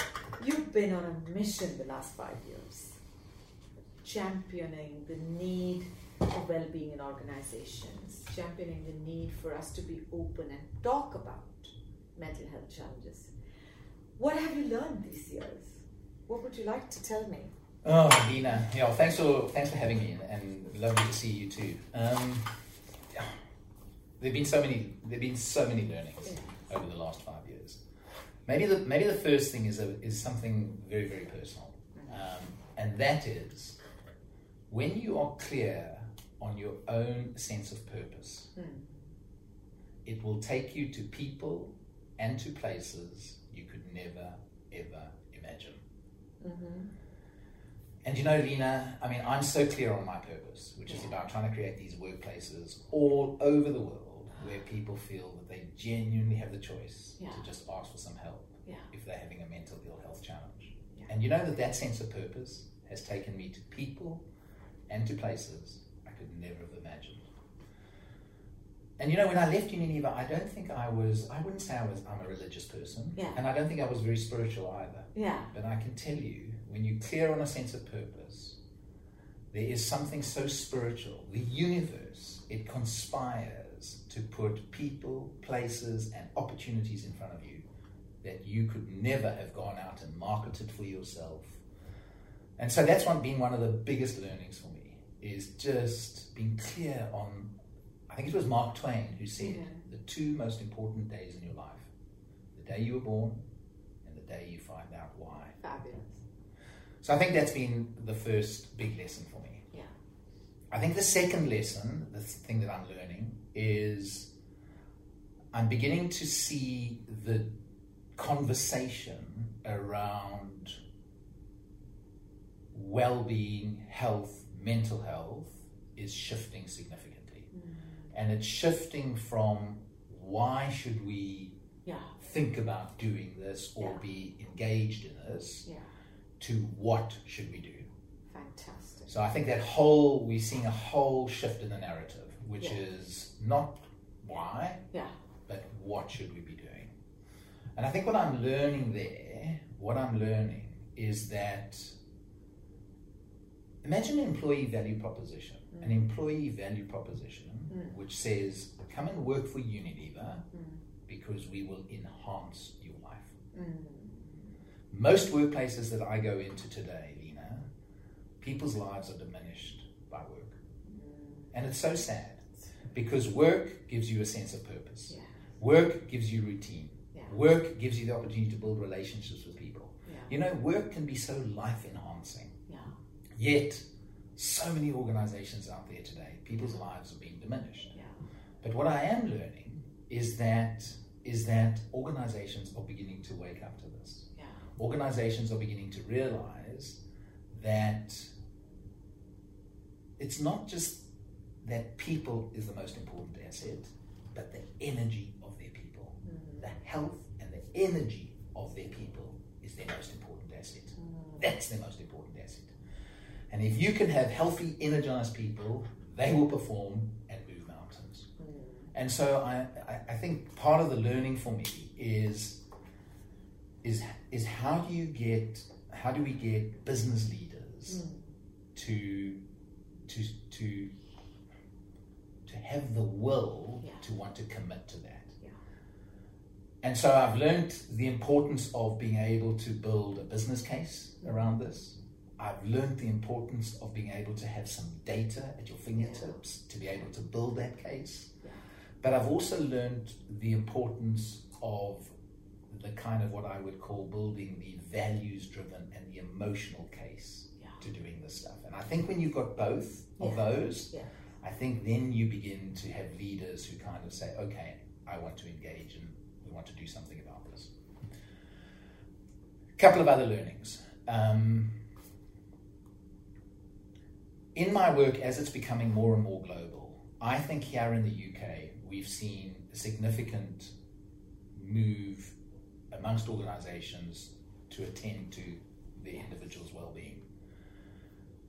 You've been on a mission the last five years, championing the need for well-being in organizations, championing the need for us to be open and talk about mental health challenges. What have you learned these years? What would you like to tell me? Oh, Lena, yeah, thanks for thanks for having me, and lovely to see you too. Um, there've been so many there've been so many learnings Yeah. Over the last five years. Maybe the maybe the first thing is a, is something very very personal, um, and that is when you are clear on your own sense of purpose, Hmm. it will take you to people and to places you could never ever imagine. Mm-hmm. And you know, Lena, I mean, I'm so clear on my purpose, which is about trying to create these workplaces all over the world where people feel that they genuinely have the choice Yeah. to just ask for some help Yeah. if they're having a mental ill health challenge. Yeah. And you know that that sense of purpose has taken me to people and to places I could never have imagined. And you know, when I left Unilever, I don't think I was, I wouldn't say I was, I'm a religious person. Yeah. And I don't think I was very spiritual either. Yeah. But I can tell you, when you're clear on a sense of purpose, there is something so spiritual. The universe, it conspires to put people, places, and opportunities in front of you that you could never have gone out and marketed for yourself. And so that's one been one of the biggest learnings for me is just being clear on I think it was Mark Twain who said Yeah. the two most important days in your life, the day you were born and the day you find out why. Fabulous. So I think that's been the first big lesson for me. I think the second lesson, the thing that I'm learning, is I'm beginning to see the conversation around well being, health, mental health is shifting significantly. Mm. And it's shifting from why should we Yeah. think about doing this or Yeah. be engaged in this Yeah. to what should we do. So I think that whole we're seeing a whole shift in the narrative, which Yeah. is not why, Yeah. but what should we be doing. And I think what I'm learning there, what I'm learning is that imagine an employee value proposition, an employee value proposition Mm. which says, come and work for Unilever Mm. because we will enhance your life. Mm. Most workplaces that I go into today, people's lives are diminished by work. And it's so sad because work gives you a sense of purpose. Yeah. Work gives you routine. Yeah. Work gives you the opportunity to build relationships with people. Yeah. You know, work can be so life enhancing. Yeah. Yet, so many organizations out there today, people's lives are being diminished. But what I am learning is that is that organizations are beginning to wake up to this. Organizations are beginning to realize that it's not just that people is the most important asset, but the energy of their people. Mm. The health and the energy of their people is their most important asset. Mm. That's their most important asset. And if you can have healthy, energized people, they will perform and move mountains. Mm. And so I, I, I think part of the learning for me is, is, is how do you get, how do we get business leaders to, to, to, to have the will Yeah. to want to commit to that? Yeah. And so I've learned the importance of being able to build a business case around this. I've learned the importance of being able to have some data at your fingertips to be able to build that case. Yeah. But I've also learned the importance of the kind of what I would call building the values driven and the emotional case Yeah. To doing this stuff. And I think when you've got both of those, Yeah. I think then you begin to have leaders who kind of say, okay, I want to engage and we want to do something about this. A couple of other learnings. Um, in my work, as it's becoming more and more global, I think here in the UK, we've seen a significant move amongst organizations to attend to the individual's well-being.